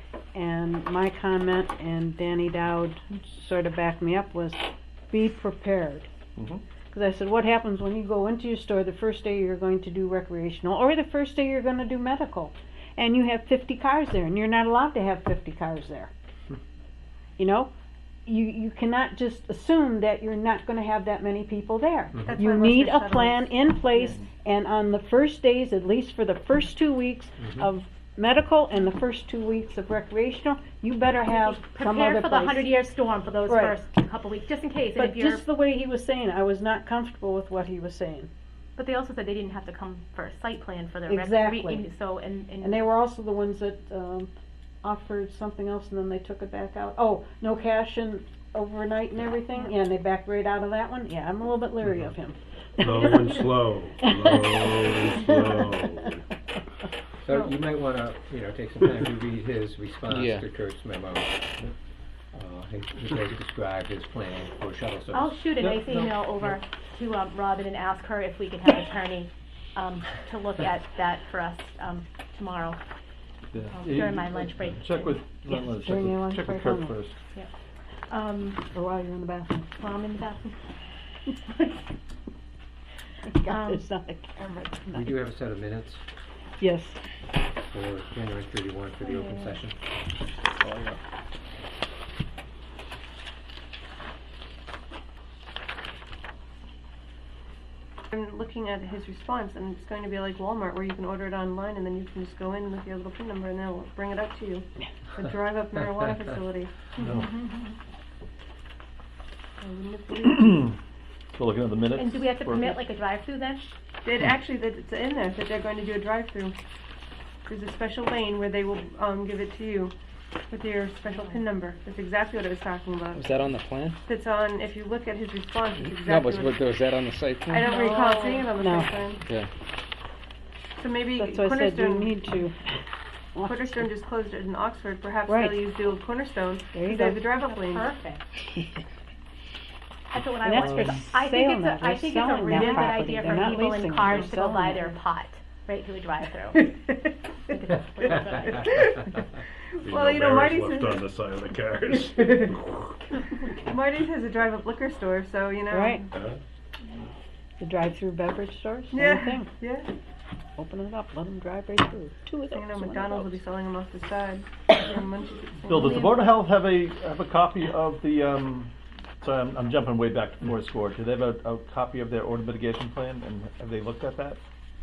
And my comment, and Danny Dowd sort of backed me up, was be prepared. Mhm. Because I said, what happens when you go into your store the first day you're going to do recreational or the first day you're going to do medical and you have 50 cars there and you're not allowed to have 50 cars there? you know? You, you cannot just assume that you're not going to have that many people there. That's why You most need are a settling. plan in place, and on the first days, at least for the first two weeks Mm-hmm. of medical and the first two weeks of recreational, you better have some Prepare other for the place. hundred year storm for those Right. first couple weeks, just in case, and But if you're, just the way he was saying, it, I was not comfortable with what he was saying. but they also said they didn't have to come for a site plan for their rec- Exactly. re- so, and, and. And they were also the ones that, um, offered something else and then they took it back out. Oh, no cash and overnight and everything, yeah, and they backed right out of that one. Yeah, I'm a little bit leery of him. Low and slow, low and slow. So Oh. you might want to, you know, take some time to read his response Yeah. to Kurt's memo. Uh, He he does describe his plan for shuttle service. I'll shoot a No, nice no, email over to um, Robin and ask her if we could have an attorney um, to look at that for us um, tomorrow Yeah. during my lunch break. Check with, Yeah. check During your with lunch check with break Kurt only. first. Um, Or while you're in the bathroom. while I'm in the bathroom. Thank God Um, There's not a We camera tonight. do have a set of minutes Yes. for January 31 for the open session. I'm looking at his response, and it's going to be like Walmart, where you can order it online, and then you can just go in with your little PIN number, and they'll bring it up to you. A drive-up marijuana facility. I wouldn't have believed it. So looking at the minutes. And do we have to for- permit like a drive-through then? It actually, that it's in there, that they're going to do a drive-through. There's a special lane where they will, um, give it to you with your special PIN number. That's exactly what I was talking about. Was that on the plan? That's on, if you look at his response, it's No, but exactly what. was was that on the site I plan? don't recall seeing it on the No. first time. Yeah. So maybe That's why I said you Cornerstone- need to. Cornerstone just closed it in Oxford, perhaps Right. they'll use the old Cornerstone, There you because they go. have the drive-up lane. Perfect. That's what I And that's want. for I think sale it's now. a, I They're think it's a selling really that good property. idea They're for not people leasing in it. cars They're to go selling buy it. their pot right through a drive-through. Well, you know, Marty Bears Left on says, the side of the cars. Marty has a drive-up liquor store, so, you know. Right, Huh? the drive-through beverage stores, same Yeah, thing. yeah, Open it up, let them drive right through. Two of those. you know, one of McDonald's will those. be selling them off the side. Bill, does the Board of Health have a, have a copy of the, um, sorry, I'm, I'm jumping way back to Board Score. Do they have a, a copy of their order mitigation plan and have they looked at that?